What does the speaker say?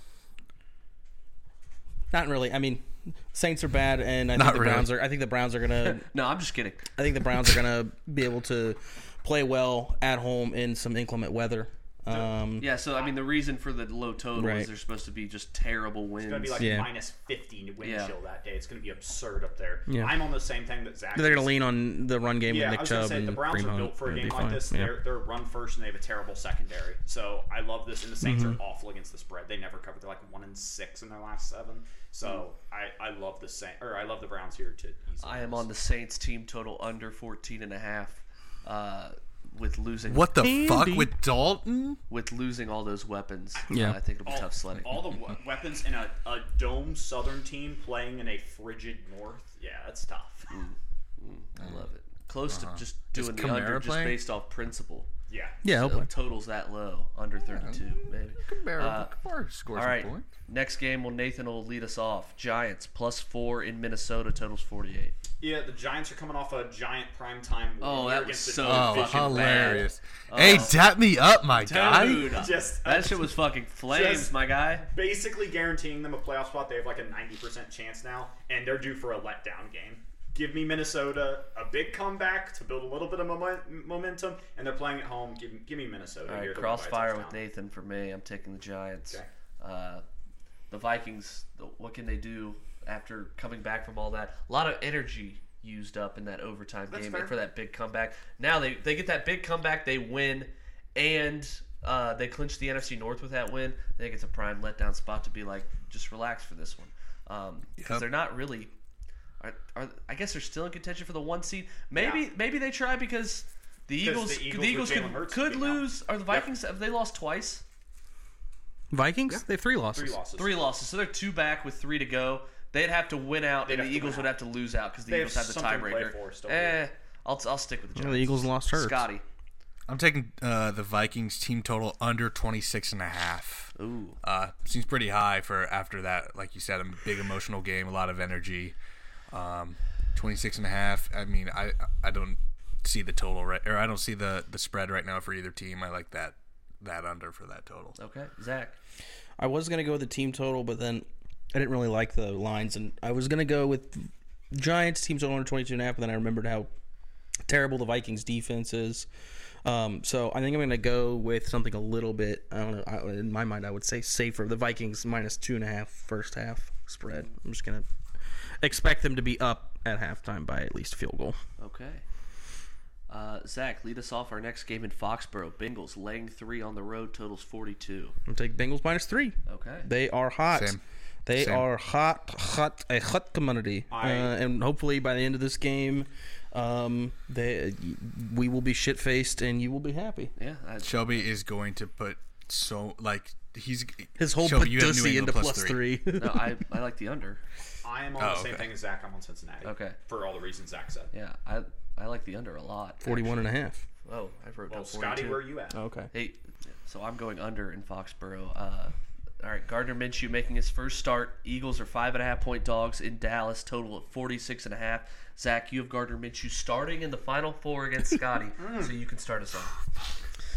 Not really. I mean, Saints are bad, and I think Not the really. Browns are. I think the Browns are gonna. No, I'm just kidding. I think the Browns are gonna be able to play well at home in some inclement weather. Um, Yeah, so I mean, the reason for the low total Right. is they're supposed to be just terrible wins. It's gonna be like Yeah. minus 50 wind Yeah. chill that day. It's gonna be absurd up there. Yeah. I'm on the same thing that Zach. They're is. gonna lean on the run game Yeah, with I Nick was gonna Chubb say and the Browns Kareem are built Hunt. for a It'll game be like fine. this. Yeah. They're they're run first and they have a terrible secondary. So I love this. And the Saints Mm-hmm. are awful against the spread. They never cover. They're like one and six in their last seven. So Mm. I, I love the Saint or I love the Browns here too. I am on the Saints team total under 14 and a half, uh, with losing What the fuck Andy. with Dalton? with losing all those weapons. Yeah. uh, I think it'll be all, tough sledding. all the we- weapons in a, a dome southern team playing in a frigid north. Yeah, that's tough. Mm. I love it. Close to just Uh-huh. Is doing the Kamara under just playing? based off principle. Yeah. Yeah, he'll So play. totals that low, under 32, maybe. Uh, scores all right. Next game, well, Nathan will lead us off. Giants plus four in Minnesota, totals 48. Yeah, the Giants are coming off a giant primetime win Oh, here that against was the so Oh, fucking hilarious! Hey, tap me up, my guy. Uh, Dude, Just- that shit was fucking flames, Just- my guy. basically guaranteeing them a playoff spot. They have like a 90% chance now, and they're due for a letdown game. Give me Minnesota a big comeback to build a little bit of momen- momentum, and they're playing at home. Give, give me Minnesota. All right, here to win by a crossfire with touchdown. Nathan for me. I'm taking the Giants. Okay. Uh, the Vikings, the, what can they do after coming back from all that? A lot of energy used up in that overtime That's game fair. and for that big comeback. Now they they get that big comeback, they win, and uh, they clinch the NFC North with that win. I think it's a prime letdown spot to be like, just relax for this one, because Yep. they're not really. Are, are, I guess they're still in contention for the one seed. Maybe maybe they try because the Eagles the the Eagles, Eagles with could, Jalen Hurts could being out. lose. Are the Vikings have they lost twice? Vikings? They have three losses. Three losses. Three losses, so they're two back with three to go. They'd have to win out, They'd and have the to Eagles win would have to lose out because the They have Eagles have the something to play for tiebreaker. still. Eh, I'll, I'll stick with the Giants. the Eagles lost Hurts. Scotty. I'm taking uh, the Vikings team total under 26 and a half. Ooh. Uh, seems pretty high for after that, like you said, a big emotional game, a lot of energy. Um, 26 and a half. I mean, I I don't see the total right, or I don't see the the spread right now for either team. I like that that under for that total. Okay, Zach. I was gonna go with the team total, but then I didn't really like the lines, and I was gonna go with Giants team total under 22 and a half, but then I remembered how terrible the Vikings defense is. Um, so I think I'm gonna go with something a little bit. I don't know. I, in my mind, I would say safer. The Vikings minus two and a half first half spread. I'm just gonna expect them to be up at halftime by at least a field goal. Okay. Uh, Zach, lead us off our next game in Foxborough. Bengals laying three on the road, totals 42. I'm gonna take Bengals minus three. Okay. They are hot. Same. They Same. are hot, hot, a hot commodity. I- uh, and hopefully by the end of this game, um, they we will be shit faced and you will be happy. Yeah, I, Shelby is going to put so like he's His whole Shelby, you have New pussy England into plus, plus three. no, I, I like the under. I am on Oh, the same okay. thing as Zach. I'm on Cincinnati. Okay. For all the reasons Zach said. Yeah, I I like the under a lot. 41 and a half. Oh, I wrote Well, down 42. Scotty, where are you Oh, at? Okay. Hey, so I'm going under in Foxborough. Uh, all right, Gardner Minshew making his first start. Eagles are five and a half point dogs in Dallas, total at 46 and a half. Zach, you have Gardner Minshew starting in the final four against Scotty, Mm. so you can start us off.